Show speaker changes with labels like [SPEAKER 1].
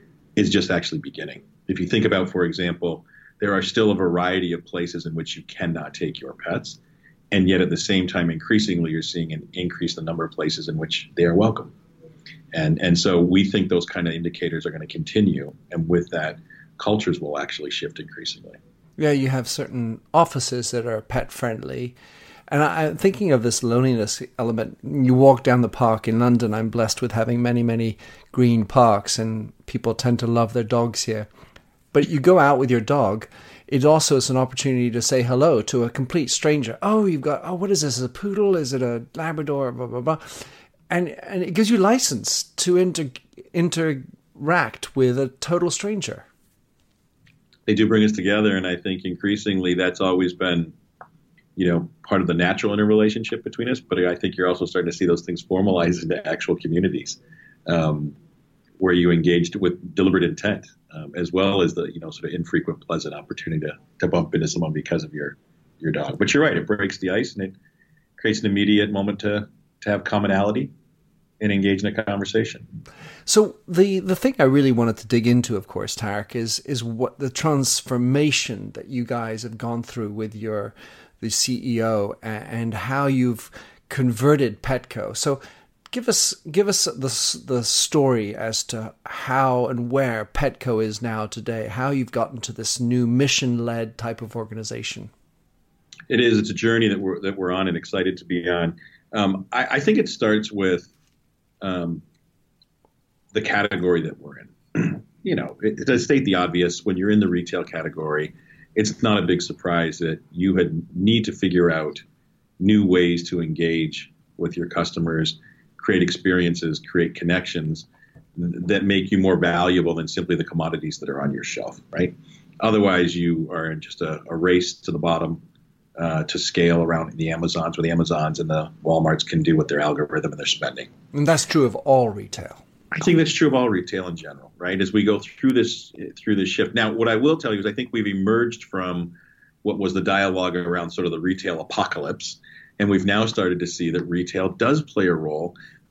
[SPEAKER 1] is just actually beginning. If you think about, for example, there are still a variety of places in which you cannot take your pets. And yet, at the same time, increasingly, you're seeing an increase in the number of places in which they are welcome. And, and so we think those kind of indicators are going to continue. And with that, cultures will actually shift increasingly.
[SPEAKER 2] Yeah, you have certain offices that are pet friendly. And I, am thinking of this loneliness element. You walk down the park in London. I'm blessed with having many, many green parks, and people tend to love their dogs here. But you go out with your dog, it also is an opportunity to say hello to a complete stranger. Oh, you've got, oh, what is this? Is a poodle? Is it a Labrador? Blah, blah, blah. And, and it gives you license to inter, interact with a total stranger.
[SPEAKER 1] They do bring us together. And I think increasingly that's always been, you know, part of the natural interrelationship between us. But I think you're also starting to see those things formalize into actual communities. Um, where you engaged with deliberate intent, um, as well as the you know sort of infrequent pleasant opportunity to, to bump into someone because of your your dog. But you're right; it breaks the ice and it creates an immediate moment to to have commonality and engage in a conversation.
[SPEAKER 2] So the the thing I really wanted to dig into, of course, Tariq, is is what the transformation that you guys have gone through with your the CEO and how you've converted Petco. So give us give us the the story as to how and where Petco is now today. How you've gotten to this new mission led type of organization.
[SPEAKER 1] It is. It's a journey that we're that we're on and excited to be on. Um, I, I, think it starts with um, the category that we're in. you know, it, to state the obvious, when you're in the retail category, it's not a big surprise that you had need to figure out new ways to engage with your customers create experiences, create connections that make you more valuable than simply the commodities that are on your shelf, right? Otherwise, you are in just a, a race to the bottom uh, to scale around the Amazons, where the Amazons and the WalMarts can do with their algorithm and their spending.
[SPEAKER 2] And that's true of all retail.
[SPEAKER 1] I think that's true of all retail in general, right? As we go through this through this shift. Now, what I will tell you is, I think we've emerged from what was the dialogue around sort of the retail apocalypse, and we've now started to see that retail does play a role.